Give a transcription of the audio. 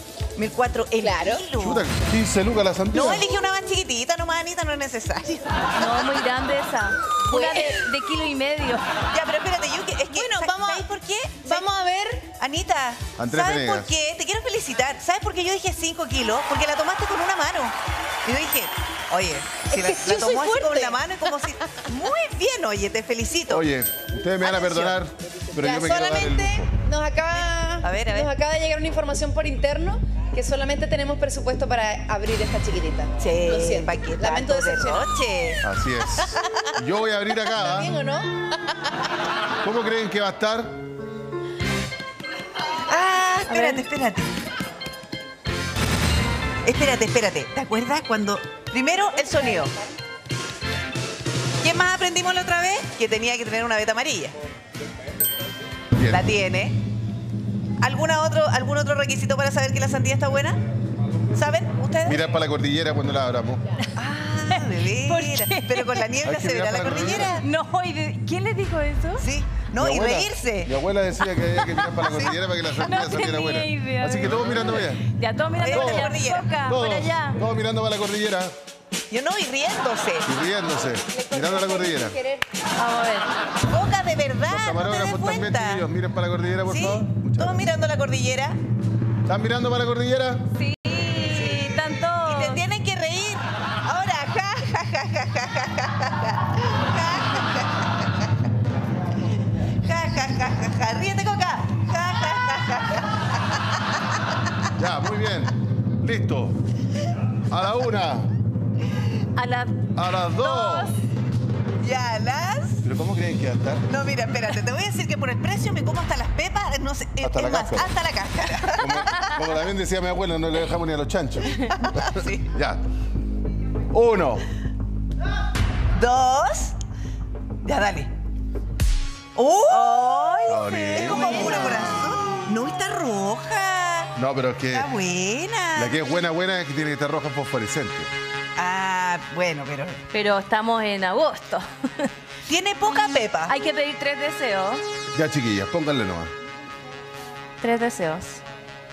1004. 1004 el Claro. kilo. Chuta, 15 lucas la sandía. No, elige una más chiquitita, nomás, Anita, no es necesario. No, muy grande esa. Una de, de kilo y medio. Ya, pero espérate, yo que- es que, Bueno, ¿sa- vamos a- ¿sabéis por qué? Vamos a ver. Anita, Andrés ¿sabes Venegas. por qué? Te quiero felicitar. ¿Sabes por qué yo dije 5 kilos? Porque la tomaste con una mano. Y yo dije, oye, si Es la, tomó así con la mano, es como si... Muy bien, oye, te felicito. Oye, ustedes me van a perdonar, pero ya yo me quiero dar el solamente lujo. nos acaba, A ver, a ver. nos acaba de llegar una información por interno que solamente tenemos presupuesto para abrir esta chiquitita. Lo Che, siento. ¿pa' qué Lamento derroche? Así es. Yo voy a abrir acá. ¿Bien ¿ah? o no? ¿Cómo creen que va a estar? Ah, espérate, espérate. Espérate, espérate. ¿Te acuerdas cuando... Primero, el sonido. ¿Qué más aprendimos la otra vez? Que tenía que tener una beta amarilla. Bien. La tiene. ¿Alguna otro, ¿Algún otro requisito para saber que la sandía está buena? ¿Saben ustedes? Mirar para la cordillera cuando la abramos. Ah, de. Pero con la niebla se verá la cordillera. No, ¿y de- ¿quién le dijo eso? Sí. No, Mi y abuela- reírse. Mi abuela decía que había que mirar para la cordillera para que la sandía No saliera buena. idea, Así que todos mirando para allá. Ya, todos mirando para la allá. Todos, todos mirando para la cordillera Yo no, y riéndose. y riéndose. Mirando a la cordillera. Vamos a ver. Boca de verdad, Los no te también, miren para la cordillera, por ¿Sí? favor. Muchas Todos gracias. mirando la cordillera. ¿Están mirando para la cordillera? Sí, tanto. Y te tienen que reír. Ahora, ja, ja, ja, ja, ja, ja, ja, ja, ja, ja, ja, ja, ja, ja. Ríete, Coca. Ja, ja, ja, ja, ja. Ya, muy bien. Listo. A la una, A la a las dos. Ya las. ¿Pero cómo creen que va a estar? No, mira, espérate, te voy a decir que por el precio me como hasta las pepas, no sé, eh, Hasta es la más, cáscara. hasta la cáscara. Como, como también decía mi abuela, no le dejamos ni a los chanchos. Sí. Ya. Uno. Dos. Ya, dale. ¡Uy! Está bonito. Es como puro corazón. No, está roja. No, pero es que Está buena. la que es buena, buena es que tiene que estar roja fosforescente. Ah, bueno, pero Pero estamos en agosto. tiene poca pepa. Hay que pedir tres deseos. Ya, chiquillas, pónganle nomás. Tres deseos.